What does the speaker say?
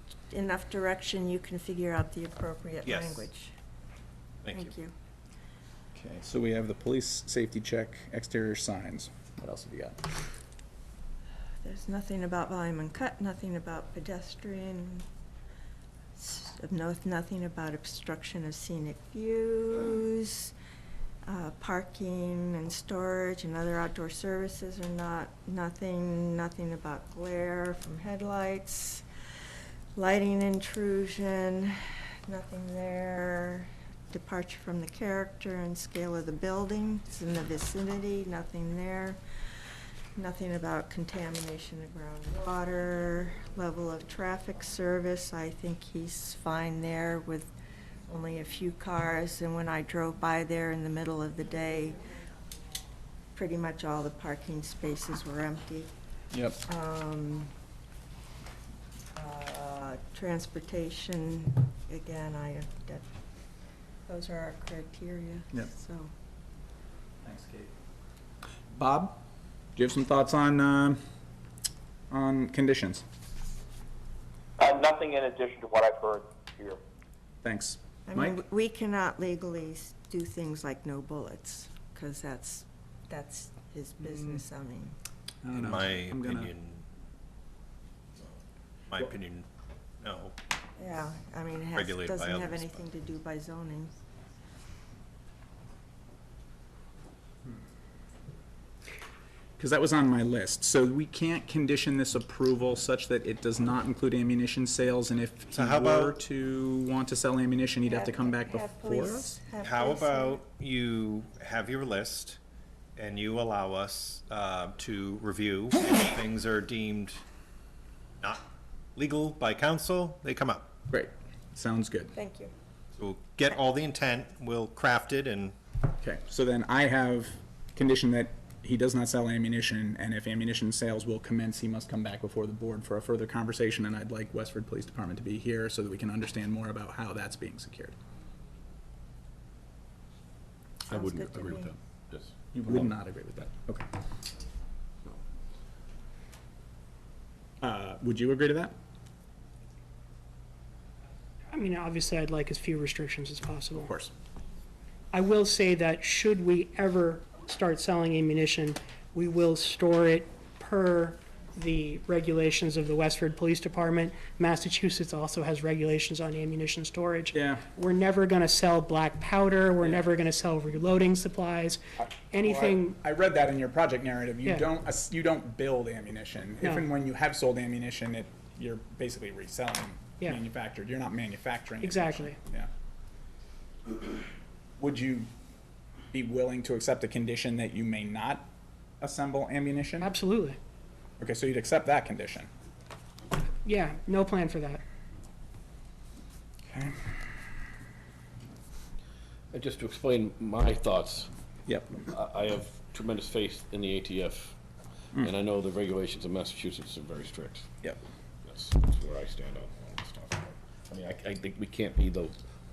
enough direction, you can figure out the appropriate Yes. language. Thank you. Okay, so we have the police safety check, exterior signs. What else have you got? There's nothing about volume and cut, nothing about pedestrian, s- no, nothing about obstruction of scenic views, uh, parking and storage and other outdoor services are not, nothing, nothing about glare from headlights, lighting intrusion, nothing there, departure from the character and scale of the building, it's in the vicinity, nothing there. Nothing about contamination of groundwater, level of traffic service, I think he's fine there with only a few cars, and when I drove by there in the middle of the day, pretty much all the parking spaces were empty. Yep. Um, uh, Transportation, again, I, that, those are our criteria, Yep. so. Thanks, Kate. Bob, do you have some thoughts on, um, on conditions? Uh, nothing in addition to what I've heard here. Thanks. I mean, Mike? we cannot legally s- do things like no bullets, because that's, that's his business, I mean. I don't in know. my I'm gonna- opinion, my opinion, no. Yeah, I mean, it has, Regulated by doesn't have others, anything to do by zoning. Because that was on my list. So we can't condition this approval such that it does not include ammunition sales, and if he So how were about- to want to sell ammunition, he'd have to come back Have before police- us? have How police in it. about you have your list and you allow us uh, to review if things are deemed not legal by council, they come up. Great, sounds good. Thank you. So We'll get all the intent, we'll craft it and Okay, so then I have condition that he does not sell ammunition, and if ammunition sales will commence, he must come back before the board for a further conversation, and I'd like Westford Police Department to be here so that we can understand more about how that's being secured. I Sounds wouldn't good to agree with me. that, yes. You would not agree with that, okay. Uh, would you agree to that? I mean, obviously, I'd like as few restrictions as possible. Of course. I will say that should we ever start selling ammunition, we will store it per the regulations of the Westford Police Department. Massachusetts also has regulations on ammunition storage. Yeah. We're never gonna sell black powder, we're never gonna sell reloading supplies, anything, I read that in your project narrative, you Yeah. don't, ass- you don't build ammunition. If No. and when you have sold ammunition, it, you're basically reselling Yeah. manufactured, you're not manufacturing. ammunition. exactly. Yeah. Would you be willing to accept a condition that you may not assemble ammunition? Absolutely, Okay, so you'd accept that condition. yeah, no plan for that. Okay. And just to explain my thoughts, Yep. I- I have tremendous faith in the ATF, and I know the regulations in Massachusetts are very strict. Yep. That's that's where I stand on all this stuff. I mean, I, I think we can't be the,